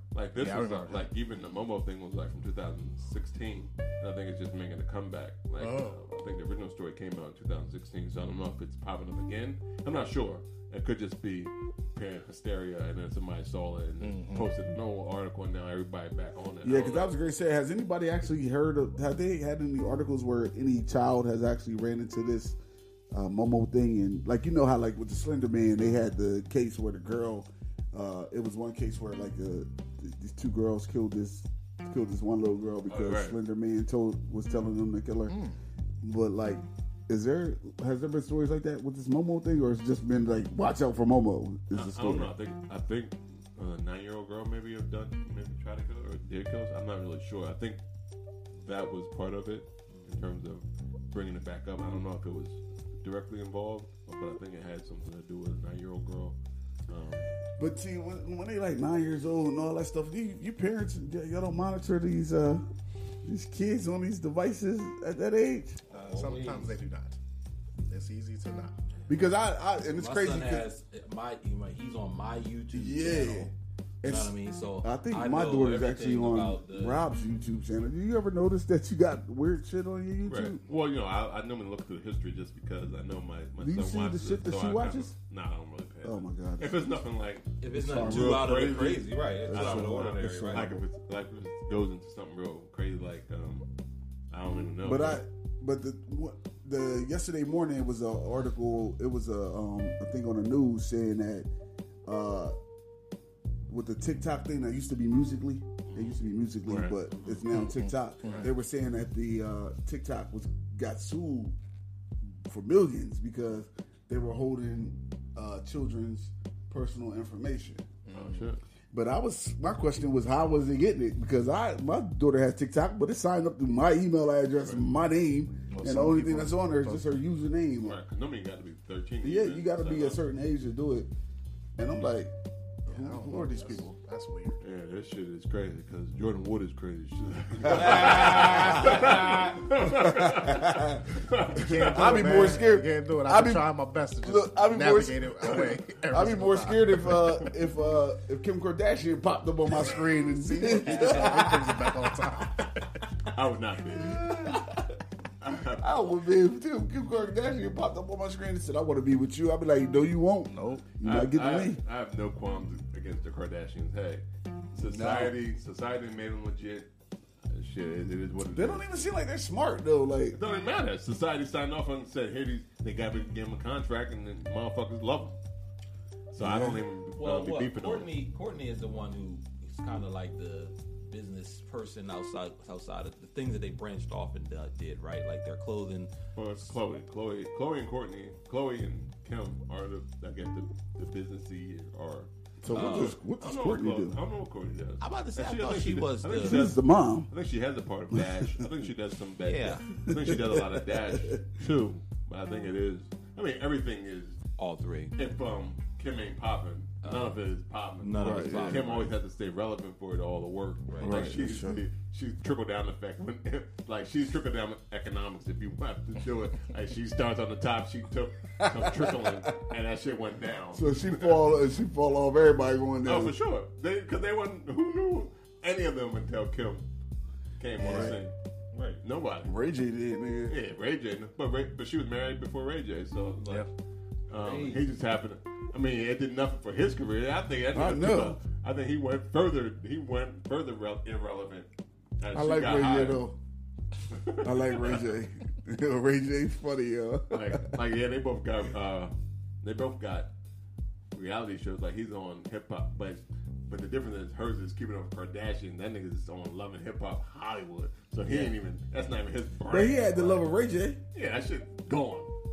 Like this Yeah, I was uh, remember. like even the Momo thing was like from 2016. And I think it's just making a comeback. Like Oh. uh, I think the original story came out in 2016, so I don't know if it's popping up again. I'm not sure. It could just be parent hysteria, and then somebody saw it and Mm-hmm. posted an old article, and now everybody back on it. Yeah, I don't because I was going to say, has anybody actually heard of? Have they had any articles where any child has actually ran into this uh, Momo thing? And like you know how like with the Slender Man, they had the case where the girl. Uh, it was one case where like uh, th- these two girls killed this killed this one little girl because right. Hmm. Slender Man told was telling them to kill her. But like, is there has there been stories like that with this Momo thing, or it's just been like watch out for Momo? Is the I don't story? know. I think I think a nine-year-old girl maybe have done maybe try to kill her or did kill. Her. I'm not really sure. I think that was part of it in terms of bringing it back up. I don't know if it was directly involved, but I think it had something to do with a nine-year-old girl. Um, But see, when, when they like nine years old and all that stuff, you, you parents y- y'all don't monitor these uh these kids on these devices at that age Uh, sometimes they do not. It's easy to not. because I, I and it's my crazy. son 'cause- has uh, my you know, he's on my YouTube yeah, channel. You know It's- what I mean? So I think I my know daughter's actually everything on about the- Rob's YouTube channel. Do you ever notice that you got weird shit on your YouTube? Right. Well, you know, I, I normally look through history just because I know my, my Do you son see the watches shit it, that so she I watches? Kind of, nah, I don't really pay. Oh my attention. god! If it's nothing like if it's not real too out of the crazy. crazy, right? It's I out don't of the know. ordinary, It's right? Like if, it's, like if it goes into something real crazy, like um, I don't even know. But I, but the what- the yesterday morning was an article. It was a um, a thing on the news saying that uh, with the TikTok thing that used to be musically. It used to be musically, Right. Mm-hmm. but it's now TikTok. They were saying that the uh, TikTok was got sued for millions because they were holding uh, children's personal information. Oh shit. But I was my question was how was they getting it? Because I my daughter has TikTok, but it's signed up through my email address and my name, and the some only people- thing that's on there is just her username. Right, 'cause normally you got to be thirteen. Yeah, you got to So, be a uh, certain age to do it. And I'm like, I don't know, are these that's- That's weird. Yeah, this shit is crazy because Jordan Wood is crazy. I'd be more scared. Can't do it. I'll I've be- been trying my best to just Look, I'd be more- navigate it away. every I'd be single more time. scared if uh, if uh, if Kim Kardashian popped up on my screen and see. Brings it back on time. I would not be. I would be if Tim- Kim Kardashian popped up on my screen and said, "I want to be with you." I'd be like, "No, you won't. Nope. you not getting I, me." I have no qualms against the Kardashians. Hey, society, society made them legit. Uh, Shit, it, it is what it is. They don't even seem like they're smart though. Like, It doesn't matter. Society signed off and said, "Here, these they got to give them a contract, and then motherfuckers love them." So I don't even Well, I'll be well, beeping on it. Courtney Courtney is the one who is kind of like the business person outside outside of the things that they branched off and uh, did right, like their clothing. Well, it's Chloe, Chloe, Chloe, and Courtney, Chloe and Kim are the I guess the, the businessy or. so what does what I does don't know Courtney Chloe- do? I don't know what Courtney does. I'm about to say, And I thought think she does- was I think the- she She's does the mom. I think she has a part of Dash. I think she does some bad. Yeah. I think she does a lot of Dash too. But I think it is. I mean, everything is. All three. If um, Kim ain't popping, none of it is popping. none of Right, it's popping, Kim always has to stay relevant for it all to work. Right. Like Right, she's sure. she's trickle down effect. When, like she's trickle down economics. If you have to do it, like she starts on the top, she took some trickling, and that shit went down. So she fall she fall off everybody going down. Oh, for sure. They because they wasn't. Who knew any of them until Kim came on the Right. scene? Right. Nobody. Ray J did, nigga. Yeah, Ray J. But Ray, but she was married before Ray J. So like, um, he just happened. To, I mean, it did nothing for his career. I think. I, think I took know. a- I think he went further. He went further rel- irrelevant. I like Ray J though. I like Ray J. Ray J's funny, yo. Like, like yeah, they both got. Uh, they both got reality shows. Like he's on hip hop, but but the difference is hers is keeping up with Kardashian. That nigga's is on Love and Hip Hop Hollywood. So he ain't even. That's not even his brand. But he had the love of Ray J. Yeah, that shit gone.